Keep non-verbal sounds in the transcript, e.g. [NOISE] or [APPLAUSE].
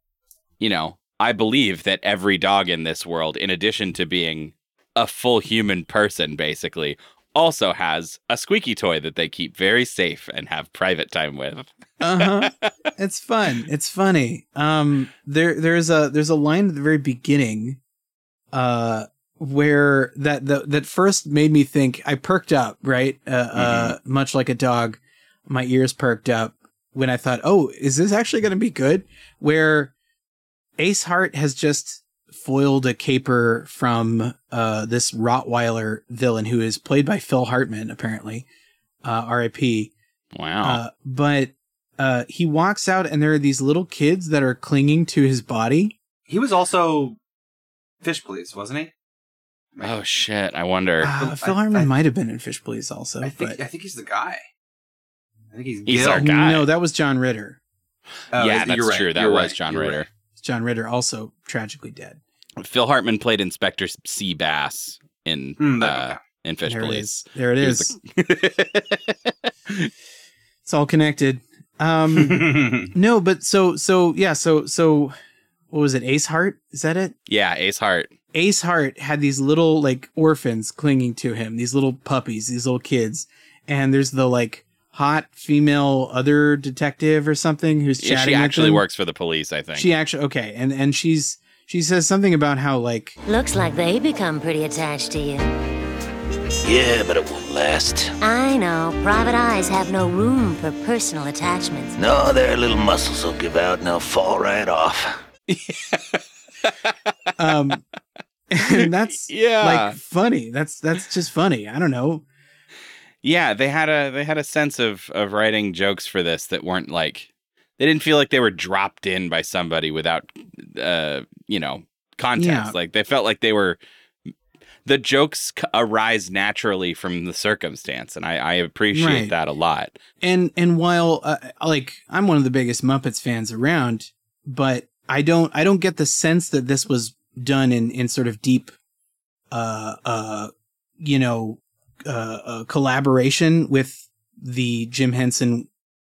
you know, I believe that every dog in this world, in addition to being a full human person, basically, also has a squeaky toy that they keep very safe and have private time with. uh-huh [LAUGHS] it's fun it's funny um there there's a there's a line at the very beginning uh where that the, that first made me think i perked up right uh, uh much like a dog my ears perked up when i thought oh is this actually going to be good where ace hart has just foiled a caper from uh this rottweiler villain who is played by phil hartman apparently uh rip Wow. uh, but uh, he walks out, and there are these little kids that are clinging to his body. he was also fish police, wasn't he? Oh shit! I wonder. Uh, I- Phil I- Hartman I- might have been in Fish Police also, I think but I think he's the guy. I think he's He's Gil. our guy. no, that was John Ritter. Oh, yeah, you're that's right, true. That you're was right, John you're Ritter. right. John Ritter also tragically dead. Phil Hartman played Inspector C. Bass in there uh, in Fish there Police. is. There it He is. the- [LAUGHS] It's all connected. Um, [LAUGHS] no, but so so yeah, so so what was it? Ace Hart? Is that it? yeah, Ace Hart. Ace Hart had these little like orphans clinging to him, these little puppies, these little kids, and there's the like hot female other detective or something who's Yeah, chatting. she actually them. works for the police. I think. She actually okay, and and she's she says something about how like Looks like they become pretty attached to you. Yeah, but it won't last. I know, private eyes have no room for personal attachments. No, their little muscles will give out and they'll fall right off. [LAUGHS] um, and that's [LAUGHS] Yeah. like funny. That's that's just funny. I don't know. Yeah, they had a they had a sense of of writing jokes for this that weren't like they didn't feel like they were dropped in by somebody without uh you know context. Yeah. Like they felt like they were the jokes c- arise naturally from the circumstance, and I, I appreciate Right. that a lot. and and while uh, like I'm one of the biggest Muppets fans around, but I don't I don't get the sense that this was done in in sort of deep, uh uh you know, uh, uh collaboration with the Jim Henson